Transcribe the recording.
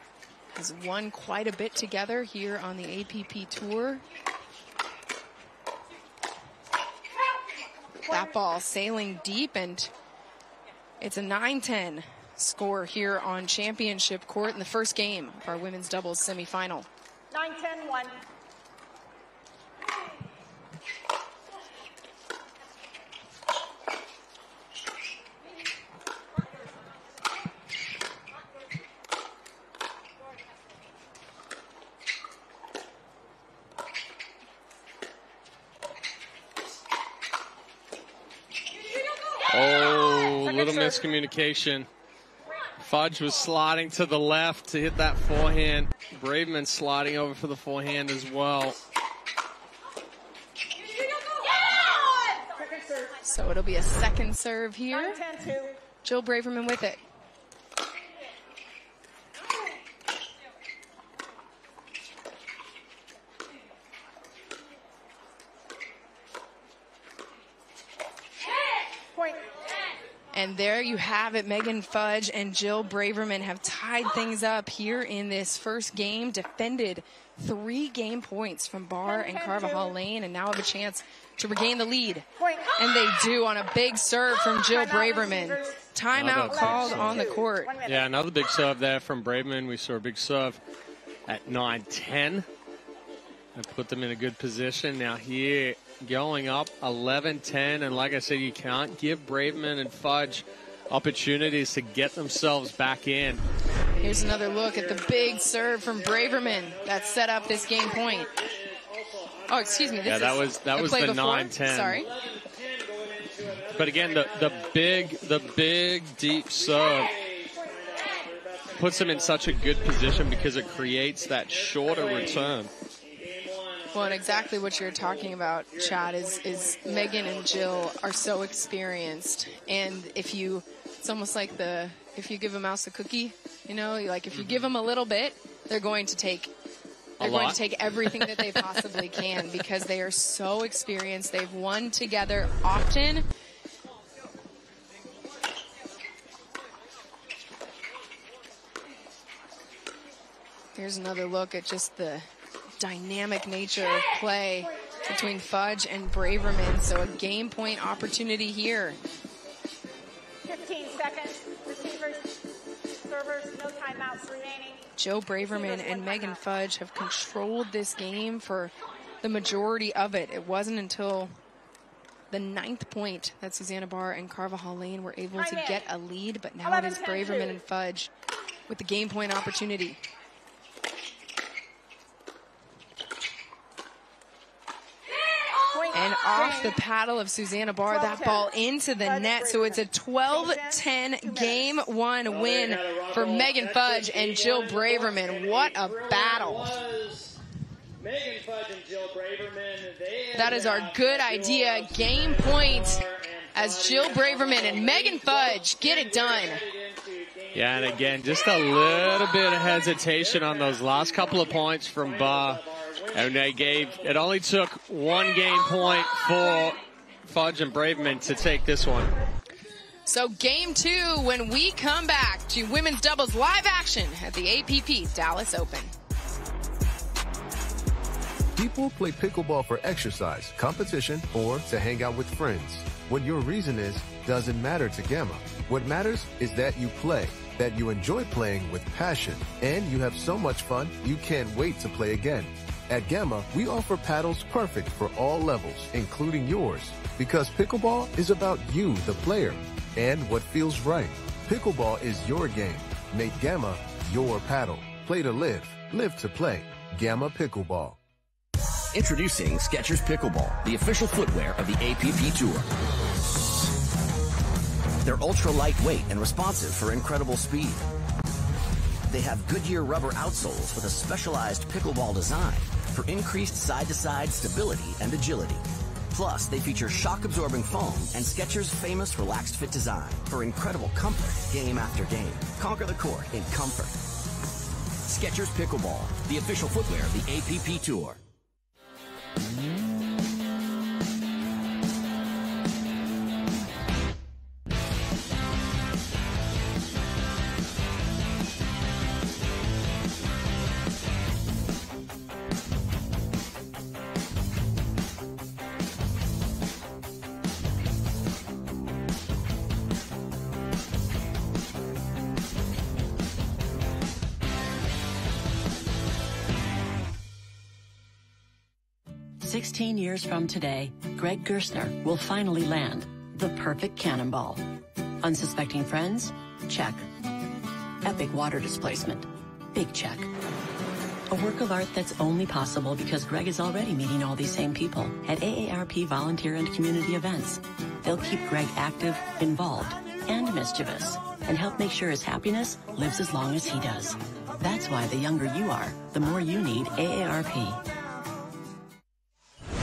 has won quite a bit together here on the APP Tour. That ball sailing deep, and it's a 9 10 score here on championship court in the first game of our women's doubles semifinal. Nine, ten, one. Oh, Second little miscommunication. Fudge was sliding to the left to hit that forehand. Braverman sliding over for the forehand as well. So it'll be a second serve here. Nine, ten, two. Jill Braverman with it. Point. And there you have it. Megan Fudge and Jill Braverman have tied things up here in this first game, defended three game points from Barr and Carvajal Lane, and now have a chance to regain the lead. And they do on a big serve from Jill Braverman. Timeout called on the court. Yeah, another big serve there from Braverman. We saw a big serve at 9 10. And put them in a good position. Now here, going up 11 10. And like I said, you can't give Braverman and Fudge opportunities to get themselves back in. Here's another look at the big serve from Braverman that set up this game point. Oh, excuse me. This Yeah, that was- that the was the before. 9-10. Sorry. But again, the, the big, the big deep serve puts them in such a good position because it creates that shorter return. Well, and exactly what you're talking about, Chad, is is Megan and Jill are so experienced, and if you, it's almost like the if you give a mouse a cookie, you know, like if you give mm-hmm. them a little bit, they're going to take. They're going to take everything that they possibly can because they are so experienced. They've won together often. Here's another look at just the dynamic nature of play between Fudge and Braverman. So a game point opportunity here. 15 seconds. Receivers, server. seconds remaining. Jill Braverman and Megan Fudge have controlled this game for the majority of it. It wasn't until the ninth point that Susanna Barr and Carvajal Lane were able to get a lead, but now it is Braverman and Fudge with the game point opportunity. Point And off the paddle of Susanna Barr, that ball into the net. So it's a 12-10 game one win for Megan Fudge and Jill Braverman. What a battle. Megan Fudge and Jill Braverman. They That is our good idea. Game point as Jill Braverman and Megan Fudge get it done. Yeah, and again, just a little bit of hesitation on those last couple of points from Barr. And they gave, it only took one game point for Fudge and Braverman to take this one. So game two when we come back to women's doubles live action at the APP Dallas Open. People play pickleball for exercise, competition, or to hang out with friends. What your reason is doesn't matter to Gamma. What matters is that you play, that you enjoy playing with passion, and you have so much fun you can't wait to play again. At Gamma, we offer paddles perfect for all levels, including yours, because pickleball is about you, the player, and what feels right. Pickleball is your game. Make Gamma your paddle. Play to live, live to play. Gamma Pickleball. Introducing Skechers Pickleball, the official footwear of the APP Tour. They're ultra lightweight and responsive for incredible speed. They have Goodyear rubber outsoles with a specialized pickleball design for increased side-to-side stability and agility. Plus, they feature shock-absorbing foam and Skechers' famous relaxed fit design for incredible comfort game after game. Conquer the court in comfort. Skechers Pickleball, the official footwear of the APP Tour. Years from today, Greg Gerstner will finally land the perfect cannonball. Unsuspecting friends? Check. Epic water displacement? Big check. A work of art that's only possible because Greg is already meeting all these same people at AARP volunteer and community events. They'll keep Greg active, involved, and mischievous, and help make sure his happiness lives as long as he does. That's why the younger you are, the more you need AARP.